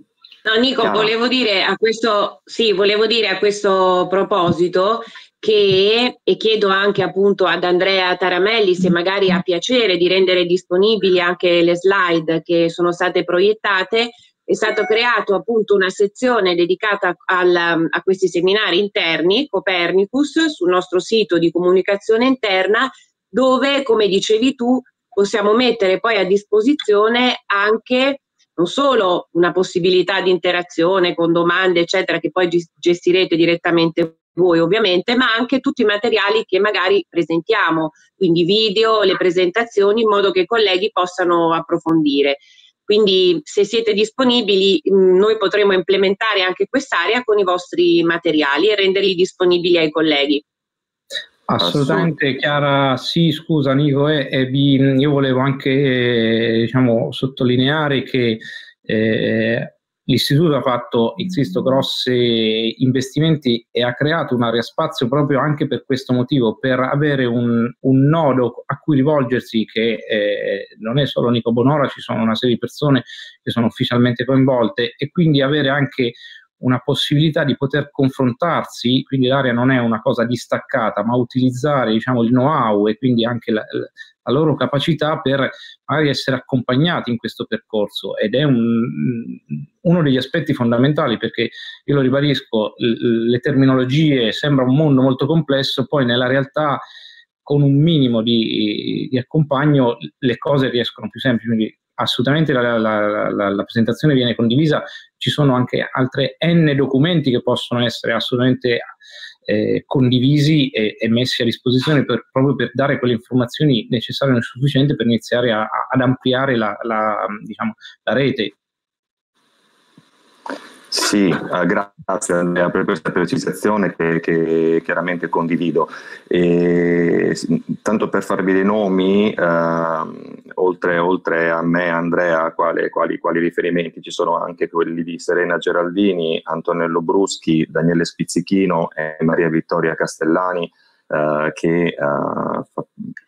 No, Nico, Chiaro. volevo dire, a questo, sì, volevo dire a questo proposito che, e chiedo anche appunto ad Andrea Taramelli se magari ha piacere di rendere disponibili anche le slide che sono state proiettate, è stato creato appunto una sezione dedicata al, a questi seminari interni, Copernicus, sul nostro sito di comunicazione interna, dove, come dicevi tu, possiamo mettere poi a disposizione anche non solo una possibilità di interazione con domande, eccetera, che poi gestirete direttamente voi ovviamente, ma anche tutti i materiali che magari presentiamo, quindi video, le presentazioni, in modo che i colleghi possano approfondire. Quindi se siete disponibili mm, noi potremo implementare anche quest'area con i vostri materiali e renderli disponibili ai colleghi. Assolutamente Chiara, sì scusa Nico, eh, eh, io volevo anche eh, diciamo, sottolineare che eh, L'istituto ha fatto, insisto, grossi investimenti e ha creato un'area spazio proprio anche per questo motivo, per avere un, un nodo a cui rivolgersi che eh, non è solo Nico Bonora, ci sono una serie di persone che sono ufficialmente coinvolte e quindi avere anche una possibilità di poter confrontarsi, quindi l'area non è una cosa distaccata, ma utilizzare diciamo, il know-how e quindi anche la, la, loro capacità per magari essere accompagnati in questo percorso. Ed è un, uno degli aspetti fondamentali perché io lo ribadisco, le terminologie sembra un mondo molto complesso, poi nella realtà con un minimo di, di accompagno le cose riescono più semplici, assolutamente la, la, la, la, presentazione viene condivisa, ci sono anche altre n documenti che possono essere assolutamente eh, condivisi e, e, messi a disposizione per, proprio per dare quelle informazioni necessarie e sufficienti per iniziare a, a, ad ampliare diciamo, la rete sì, eh, grazie Andrea per questa precisazione che, che chiaramente condivido. E, tanto per farvi dei nomi, eh, oltre, oltre, a me e Andrea, quali, quali, quali, riferimenti? Ci sono anche quelli di Serena Geraldini, Antonello Bruschi, Daniele Spizzichino e Maria Vittoria Castellani, eh, che eh,